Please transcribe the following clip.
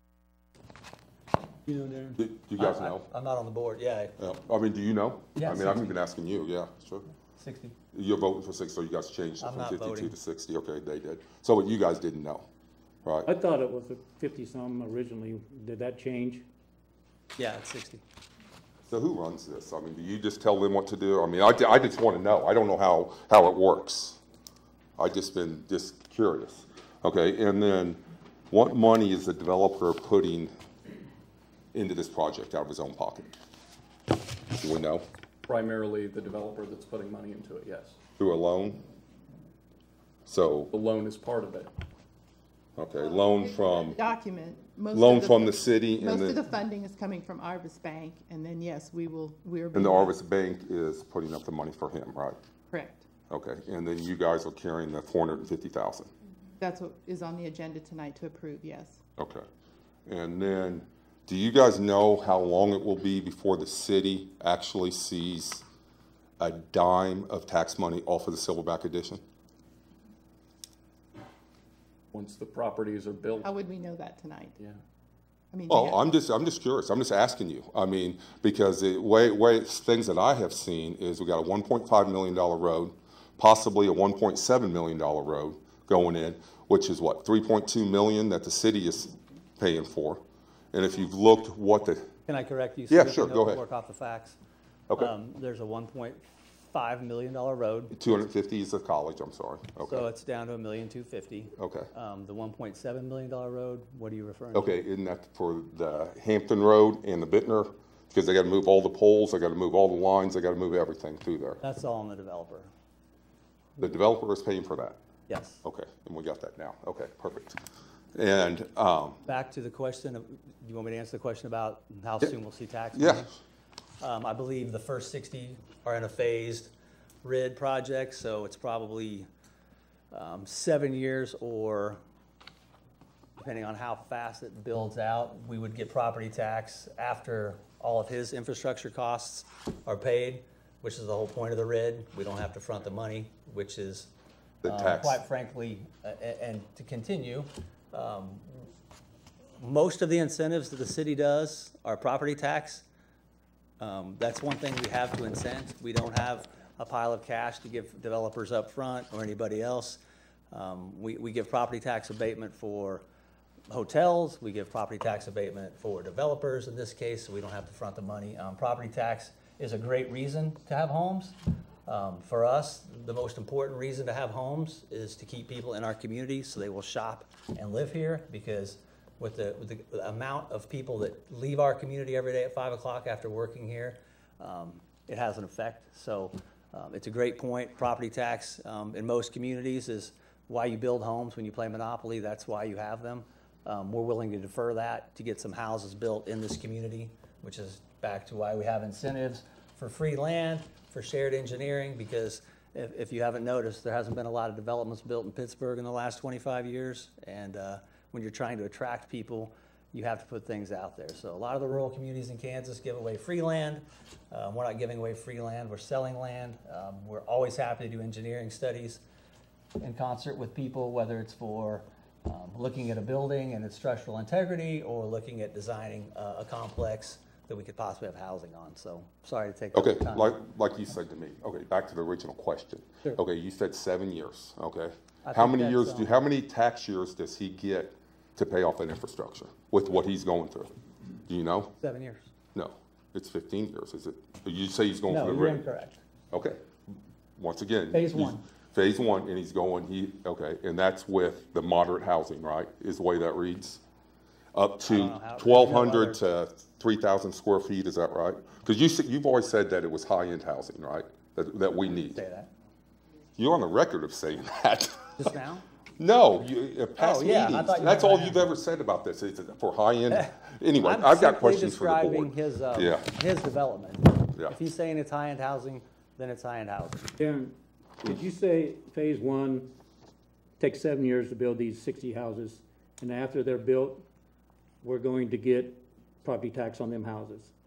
You know, Darren? Do do you guys know? I'm not on the board, yeah, Yeah. Uh, I mean, do you know? Yeah, I mean, I've 60. been asking you, yeah, sure. sixty. You're voting for 60, so you guys changed it I'm from not 52 voting. to 60. Okay, they did. So you guys didn't know, right? I thought it was a fifty-some originally. Did that change? Yeah, it's sixty. So who runs this? I mean, do you just tell them what to do? I mean, I, I just want to know. I don't know how, how it works. I just been just curious. Okay, and then what money is the developer putting into this project out of his own pocket? Do we know? primarily the developer that's putting money into it, yes. Through a loan? So, The loan is part of it. okay, loan from, Document. Most of loan from the city and Most of the the, funding is coming from Arvis Bank, and then, yes, we will, we're. and the Arvis Bank is putting up the money for him, right? Correct. Okay, and then you guys are carrying the four hundred and fifty thousand? That's what is on the agenda tonight to approve, yes. Okay. And then, do you guys know how long it will be before the city actually sees a dime of tax money off of the Silverback addition? Once the properties are built, How would we know that tonight? yeah. I mean, they Well, have- Oh, I'm just, I'm just curious. I'm just asking you. I mean, because the way, way, things that I have seen is we got a one point five million dollar road, possibly a one point seven million dollar road going in, which is what, three point two million that the city is paying for? And if you've looked what the, Can I correct you? so Yeah, we can sure, go know- ahead. Work off the facts. Okay. Um, There's a one point five million dollar road, two hundred and fifty is the college, I'm sorry. so Okay, it's down to a million two fifty. okay. Um, the one point seven million dollar road, what are you referring to? Okay, isn't that for the Hampton Road and the Bittner? Because they gotta move all the poles, they gotta move all the lines, they gotta move everything through there. That's all on the developer, The developer is paying for that. yes. Okay, and we got that now. Okay, perfect. And, um, Back to the question of, do you want me to answer the question about how soon we'll see tax money? yeah, Um, I believe the first 60 are in a phased RID project, so it's probably um, seven years or, depending on how fast it builds out, we would get property tax after all of his infrastructure costs are paid, which is the whole point of the RID. We don't have to front the money, which is, The um, tax. quite frankly, a- a- and to continue, um, most of the incentives that the city does are property tax. Um, That's one thing we have to incent. We don't have a pile of cash to give developers up front or anybody else. Um, We, we give property tax abatement for hotels, we give property tax abatement for developers in this case, so we don't have to front the money. Um, Property tax is a great reason to have homes. Um, For us, the most important reason to have homes is to keep people in our community so they will shop and live here because with the, with the amount of people that leave our community every day at five o'clock after working here, um, it has an effect. So, um, it's a great point. Property tax, um, in most communities is why you build homes when you play Monopoly. That's why you have them. Um, we're willing to defer that to get some houses built in this community, which is back to why we have incentives for free land, for shared engineering, because if, if you haven't noticed, there hasn't been a lot of developments built in Pittsburgh in the last twenty-five years. And, uh, when you're trying to attract people, you have to put things out there. So a lot of the rural communities in Kansas give away free land. Um, we're not giving away free land, we're selling land. Um, we're always happy to do engineering studies in concert with people, whether it's for um, looking at a building and its structural integrity or looking at designing a, a complex that we could possibly have housing on. So sorry to take up okay, your time. like, like you said to me, okay, back to the original question. Sure. Okay, you said seven years, okay? I How think many that's, years do, um, how many tax years does he get to pay off that infrastructure with what he's going through? Do you know? Seven years. No, it's fifteen years, is it? You say he's going No, for the you're ring? incorrect. Okay, once again. Phase he's- one. Phase one, and he's going, he, okay, and that's with the moderate housing, right, is the way that reads? Up don't to know how- twelve no hundred to three thousand square feet, is that right? Because you, said- you've always said that it was high-end housing, right, that, that we need. Say that. You're on the record of saying that. Just now? No, you, at past Oh, yeah, I meetings, thought you that's meant all high-end. you've ever said about this, is it for high-end, anyway, I'm I've got simply questions for the describing board. his, uh, Yeah. his development. Yeah. If he's saying it's high-end housing, then it's high-end housing. Darren, did you say phase one takes seven years to build these sixty houses? And after they're built, we're going to get property tax on them houses?